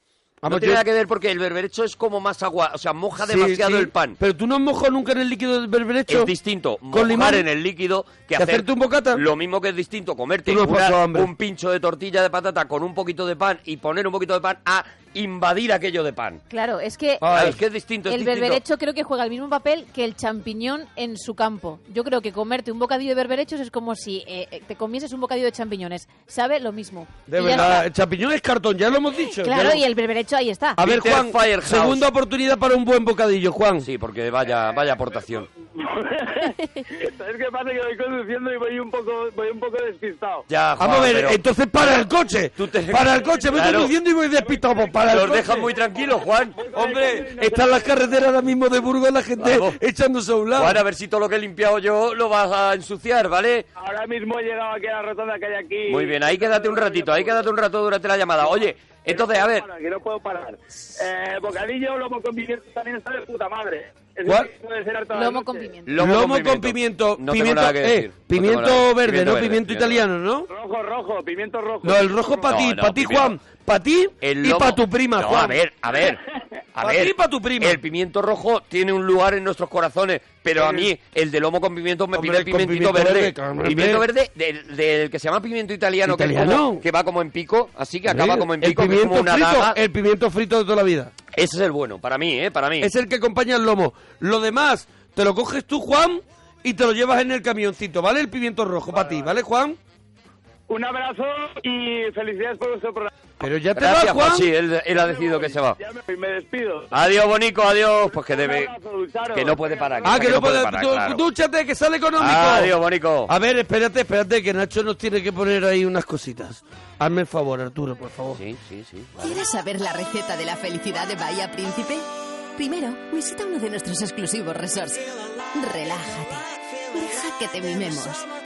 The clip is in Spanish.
Vamos, Ah, no tiene pues yo- nada que ver porque el berberecho es como más agua, o sea, moja Sí, demasiado sí. el pan. Pero tú no has mojado nunca en el líquido del berberecho. Es distinto Con mojar limón. en el líquido que ¿Que hacer hacerte un bocata? Lo mismo que es distinto comerte Tú no has una- pasado hambre. un pincho de tortilla de patata con un poquito de pan y poner un poquito de pan a invadir aquello de pan. Claro, es que Ay, Claro, es que es distinto. es el distinto. berberecho creo que juega el mismo papel que el champiñón en su campo. Yo creo que comerte un bocadillo de berberechos es como si eh, eh, te comieses un bocadillo de champiñones. Sabe lo mismo. De Y ya verdad, el está. champiñón es cartón, ya lo hemos dicho. ya Claro, lo- y el berberecho ahí está. A ver, Peter Juan, Firehouse. segunda oportunidad para un buen bocadillo, Juan. Sí, porque vaya, vaya aportación. ¿Sabes qué pasa? Que voy conduciendo y voy un poco, voy un poco despistado. Ya, Vamos a Juan, ver, pero entonces para el coche. Tú te- Para el coche, me estoy Claro. conduciendo y voy despistado. pues, para el los coche. dejan muy tranquilos, Juan. Hombre, están las carreteras ahora mismo de Burgos, la gente Vamos. echándose a un lado. Juan, a ver si todo lo que he limpiado yo lo vas a ensuciar, ¿vale? Ahora mismo he llegado aquí a la rotonda que hay aquí. Muy bien, ahí quédate un ratito, ahí quédate un rato durante la llamada. Oye, entonces, a ver, Para, que no puedo parar. Eh, bocadillo, lomo con pimiento también está de puta madre. Es ¿Cuál? que puede ser harta la Lomo noche. con pimiento. lomo, con pimiento. No tengo pimiento, nada que eh, decir. No tengo pimiento nada que- verde, ¿no? verde, Pimiento italiano, ¿no? Rojo, rojo, pimiento rojo. No, el rojo para ti, No, no, para ti, pimiento. Juan. Para ti El y lomo- para tu prima, No, Juan. A ver, a ver. A Pa' ver. ti, pa' tu prima. El pimiento rojo tiene un lugar en nuestros corazones, pero a mí el de lomo con pimiento me Hombre, pide el con pimentito pimiento verde. verde, hombre. Pimiento verde del, del que se llama pimiento italiano, que, es ¿Italiano? como- que va como en pico, así que acaba como en el pico, que es pimiento como una frito, eh. daga. el pimiento frito de toda la vida. Ese es el bueno, para mí, ¿eh? Para mí. Es el que acompaña el lomo. Lo demás, te lo coges tú, Juan, y te lo llevas en el camioncito, ¿vale? El pimiento rojo para ti, ¿vale, Juan? Un abrazo y felicidades por vuestro programa. Pero ya te Gracias, vas, Juan. Sí, él, él ha decidido que se va. Ya me voy, me despido. Adiós, Bonico, adiós. Pues que Un debe. abrazo, Lucharo. Que no puede parar. Ah, que, no puede. parar, tú- claro. Dúchate, que sale económico. Adiós, Bonico. A ver, espérate, espérate, que Nacho nos tiene que poner ahí unas cositas. Hazme el favor, Arturo, por favor. Sí, sí, sí. ¿Quieres saber la receta de la felicidad de Bahía Príncipe? Primero, visita uno de nuestros exclusivos resorts. Relájate. Deja que te mimemos.